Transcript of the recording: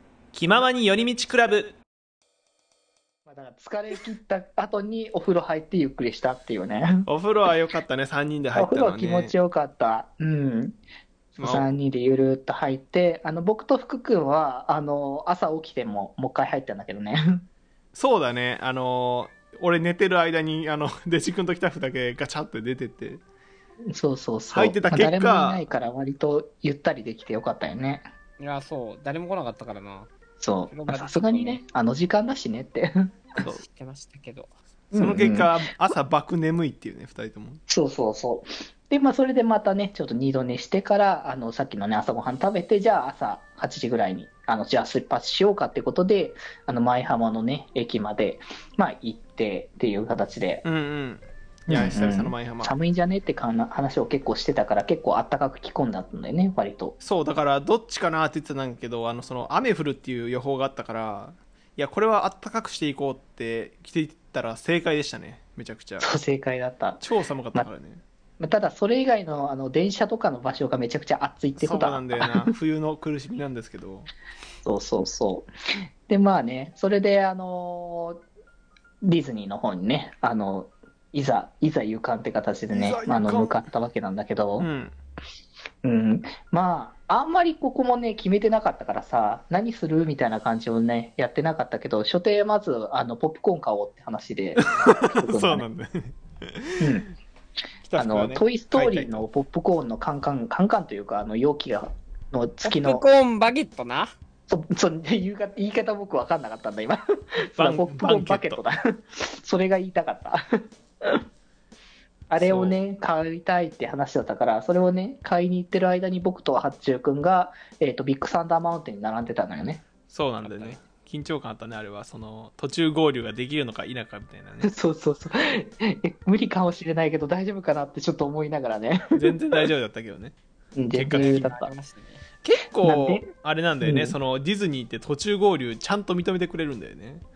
気ままに寄り道クラブまあだから疲れ切った後にお風呂入ってゆっくりしたっていうね。お風呂は良かったね3人で入おった風の呂ね気持ちよかった。うん。まあ3人でゆるっと入って、あの、僕と福君は、あの、朝起きても、もう一回入ったんだけどね。 そうだねあのー俺寝てる間にあの デジ君と北フだけガチャって出てってそうそうそう。入ってた結果まあ誰もいないから割とゆったりできてよかったよね。いや、そう、誰も来なかったからな。そう。まあさすがにね、あの時間だしねって。そう知ってましたけど。その結うんうん果、朝爆眠いっていうね2人ともそうそうそう。で、まあ、それでまたね、ちょっと二度寝してから、あの、さっきのね、朝ごはん食べて、じゃあ朝8時ぐらいに、あの、じゃあ出発しようかってことで、あの、舞浜のね、駅まで、まあ、行ってっていう形で、うんうんいや久々の舞浜寒いんじゃねってかな話を結構してたから、結構あったかく着込んだんだよね、割と。そうだからどっちかなって言ってたんだけどあのその雨降るっていう予報があったからいやこれはあったかくしていこうって着ていったら正解でしたねめちゃくちゃそう、正解だった。超寒かったからね、まあただ、それ以外の、あの、電車とかの場所がめちゃくちゃ暑いってそこうとはなんだよな冬の苦しみなんですけどそうそうそう。で、まあね、それで、あのーディズニーの方にね、あのいざ、いざ勇敢って形でいねざ、あの、勇敢向かったわけなんだけど、ううん、んまあ、あんまりここもね、決めてなかったからさ、何するみたいな感じをね、やってなかったけど、所定まず、あの、ポップコーン買おうって話 で、そうなんだよねうん来たあ人はの、ねトイ・ストーリーのポップコーンのカンカン、カンカンというか、あの、容器が、のポ月ップのコ、ーンバゲットな。そそう言い方言い方僕分かんなかったんだ、今。バポップコーンバケットだ。それが言いたかった。あれをね、買いたいって話だったから、それをね、買いに行ってる間に僕と八中君が、えっ、と、ビッグサンダーマウンテンに並んでたのよね。そうなんだよね緊張感あったねあれはその途中合流ができるのか否かみたいなねそうそうそう。え無理かもしれないけど大丈夫かなってちょっと思いながらね。全然大丈夫だったけど ねうん結全果然的だにっあたり。ましたね。結な構んであれなんだよね、うんそのディズニーって途中合流ちゃんと認めてくれるんだよね